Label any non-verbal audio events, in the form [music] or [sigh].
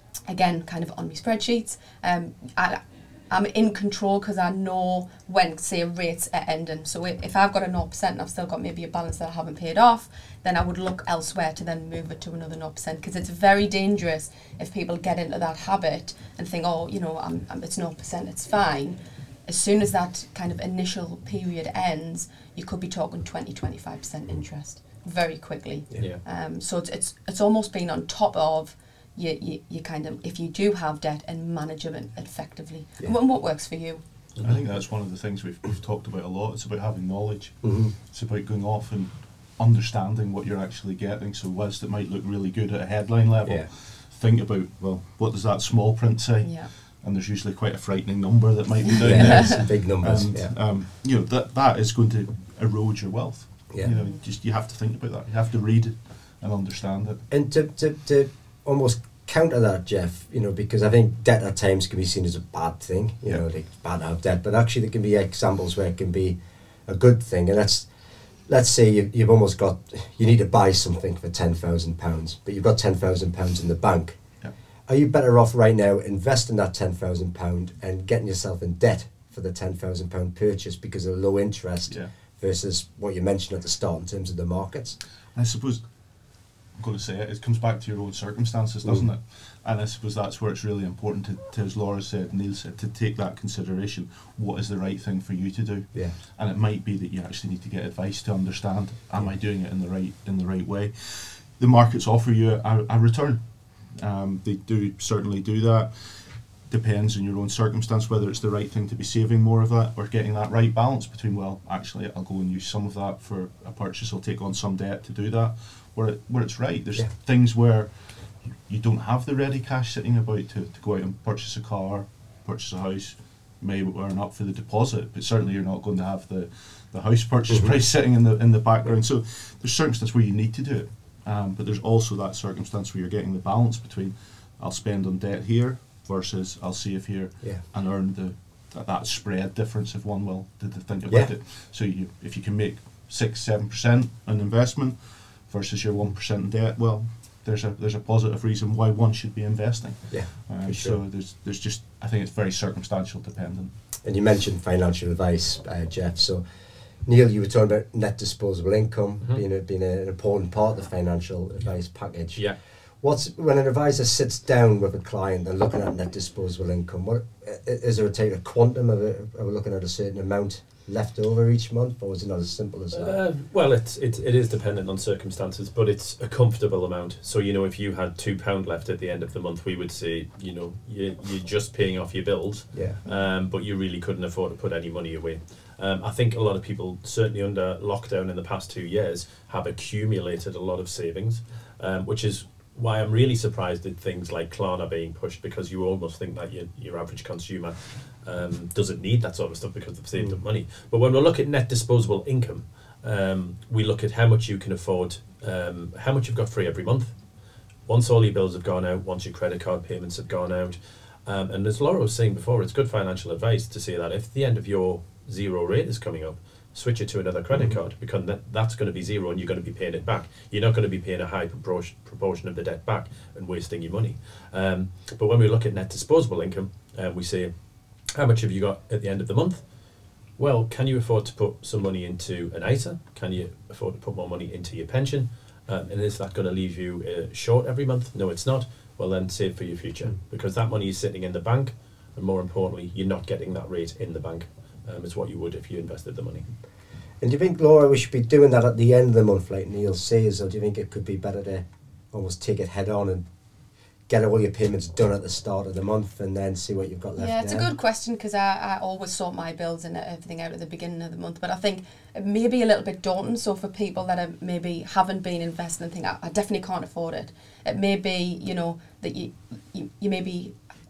again kind of on my spreadsheets um, I, I'm in control because I know when say rates are ending. So if, if I've got a 0% and I've still got maybe a balance that I haven't paid off then I would look elsewhere to then move it to another 0% because it's very dangerous if people get into that habit and think oh you know I'm, I'm, it's 0% it's fine. As soon as that kind of initial period ends you could be talking 20 25% interest very quickly. Yeah. um, so it's, it's it's almost being on top of you, you, you kind of if you do have debt and manage it effectively. Yeah. And what works for you? I think that's one of the things we've, we've talked about a lot. It's about having knowledge. Mhm. It's about going off and understanding what you're actually getting. So whilst it might look really good at a headline level, Yeah. think about well, what does that small print say? Yeah. And there's usually quite a frightening number that might be down Yeah, there. [laughs] big numbers. And yeah. um, you know that that is going to erode your wealth. Yeah. You know, just you have to think about that. You have to read it and understand it. And to, to, to almost counter that, Jeff, you know, because I think debt at times can be seen as a bad thing, you know, like bad have debt, but actually there can be examples where it can be a good thing. And that's, let's say you, you've almost got, you need to buy something for £10,000, but you've got £10,000 in the bank. Yeah. Are you better off right now investing that £10,000 and getting yourself in debt for the £10,000 purchase because of low interest Yeah. versus what you mentioned at the start in terms of the markets? I suppose going to say it. It comes back to your own circumstances, doesn't Mm. it? And I suppose that's where it's really important to, to, as Laura said, Neil said, to take that consideration. What is the right thing for you to do? Yeah. And it might be that you actually need to get advice to understand: Am I doing it in the right in the right way? The markets offer you a, a return. Um, they do certainly do that. Depends on your own circumstance whether it's the right thing to be saving more of that or getting that right balance between well, actually, I'll go and use some of that for a purchase. I'll take on some debt to do that. Where it, where it's right. There's Yeah. things where you- don't have the ready cash sitting about to, to go out and purchase a car, purchase a house, maybe earn up for the deposit, but certainly you're not going to have the, the house purchase Mhm. price sitting in the in the background. So there's circumstances where you need to do it, um, but there's also that circumstance where you're getting the balance between I'll spend on debt here versus I'll save here Yeah. and earn the that, that spread difference if one will to, to think about Yeah. it. So you if you can make six seven percent on investment versus your one percent in debt, well, there's a there's a positive reason why one should be investing. Yeah. Um, sure. So there's there's just I think it's very circumstantial dependent. And you mentioned financial advice, uh, Jeff. So, Neil, you were talking about net disposable income Mhm. being a, being an important part of the financial advice package. Yeah. What's when an advisor sits down with a client and looking at net disposable income? What i- is there a take a quantum of it? Are we looking at a certain amount left over each month, or is it not as simple as that? Uh, well, it's it, it is dependent on circumstances, but it's a comfortable amount. So you know, if you had two pound left at the end of the month, we would say, you know, you you're just paying off your bills, yeah. um, but you really couldn't afford to put any money away. Um, I think a lot of people, certainly under lockdown in the past two years, have accumulated a lot of savings, um, which is why I'm really surprised at things like Klarna being pushed because you almost think that your, your average consumer um, doesn't need that sort of stuff because they've saved up Mm. money. But when we look at net disposable income, um, we look at how much you can afford, um, how much you've got free every month. Once all your bills have gone out, once your credit card payments have gone out, um, and as Laura was saying before, it's good financial advice to say that if the end of your zero rate is coming up, switch it to another credit Mhm. card because that, that's going to be zero and you're going to be paying it back. You're not going to be paying a high proportion, proportion of the debt back and wasting your money. Um, but when we look at net disposable income, uh, we say, how much have you got at the end of the month? Well, can you afford to put some money into an ISA? Can you afford to put more money into your pension? Um, and is that going to leave you uh, short every month? No, it's not. Well, then save for your future Mm. because that money is sitting in the bank, and more importantly, you're not getting that rate in the bank. Um, it's what you would if you invested the money. And do you think, Laura, we should be doing that at the end of the month, like Neil says, or do you think it could be better to almost take it head on and get all your payments done at the start of the month and then see what you've got left? Yeah, it's a good question because I, I always sort my bills and everything out at the beginning of the month. But I think it may be a little bit daunting. So for people that are maybe haven't been investing and think, I, I definitely can't afford it, it may be, you know, that you, you, you maybe,